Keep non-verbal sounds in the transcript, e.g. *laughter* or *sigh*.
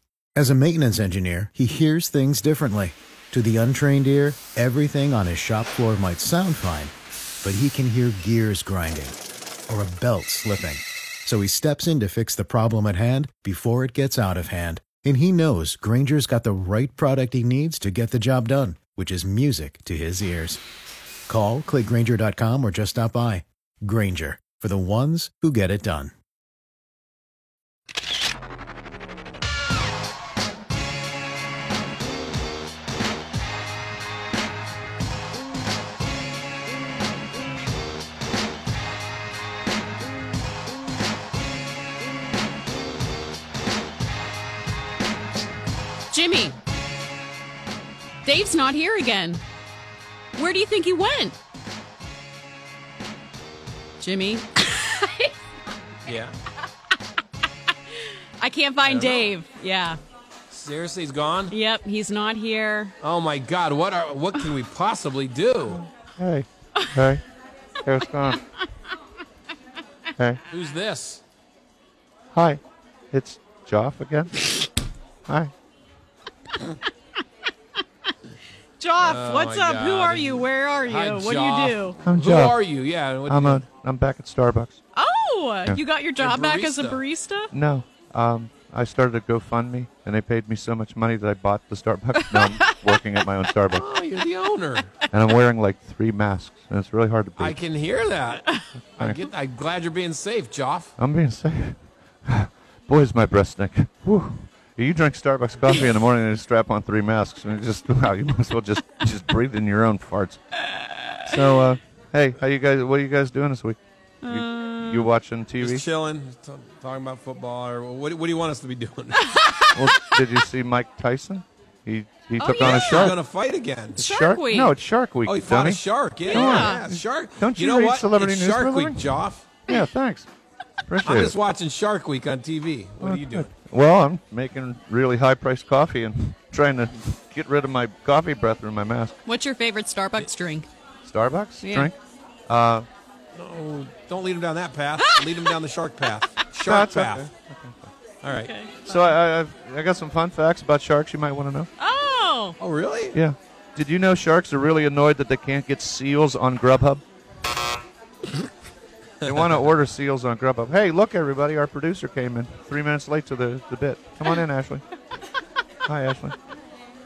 As a maintenance engineer, he hears things differently. To the untrained ear, everything on his shop floor might sound fine, but he can hear gears grinding or a belt slipping. So he steps in to fix the problem at hand before it gets out of hand. And he knows Granger's got the right product he needs to get the job done, which is music to his ears. Call, click Granger.com, or just stop by. Granger, for the ones who get it done. Jimmy, Dave's not here again. Where do you think he went? Jimmy, Yeah. I can't find Dave. Yeah. Seriously, he's gone. Yep, he's not here. Oh my God! What are? What can we possibly do? Hey. Hey. How's it going? Hey. Who's this? Hi. It's Joff again. Hi. Joff, Oh, what's my up? Who God. are you? Where are you? Hi, what do Joff. you do? I'm Who Joff. are you? Yeah. What, I'm a I'm back at Starbucks. Oh, you got your job back as a barista. barista? No. Um I started a GoFundMe and they paid me so much money that I bought the Starbucks. now I'm working at my own Starbucks. oh, you're the *laughs* owner. And I'm wearing like three masks and it's really hard to I breathe. can hear *laughs* that. I get. I'm glad you're being safe, Joff. I'm being safe. Boys my breast stink. Whew. You drink Starbucks coffee in the morning and you strap on three masks and it just wow, you might as well just just breathe in your own farts. So uh hey, how you guys what are you guys doing this week? You, you watching Uh, Just TV? chilling, t- talking about football, or what, what do you want us to be *laughs* doing? Well, did you see Mike Tyson? He he took yeah. on a We're shark. gonna fight again. It's Shark Week. No, it's Shark Week, Oh, he fought dummy. a shark. Yeah, Come on. yeah, shark. Don't you you know read what? Celebrity it's News Shark Week, Brother? Joff. Yeah, thanks. Appreciate I'm just it. watching Shark Week on TV. What are you doing? Well, I'm making really high-priced coffee and trying to get rid of my coffee breath through my mask. What's your favorite Starbucks drink? Starbucks Yeah. drink. Oh, don't lead him down that *laughs* path. lead him down the shark path. Shark That's path. All right. So I, I I've- I got some fun facts about sharks you might want to know. Oh, Oh, really? Yeah. Did you know sharks are really annoyed that they can't get seals on Grubhub? they want to order seals on Grubhub. Hey, look, everybody, our producer came in three minutes late to the, the bit. Come on in, Ashley. Hi, Ashley.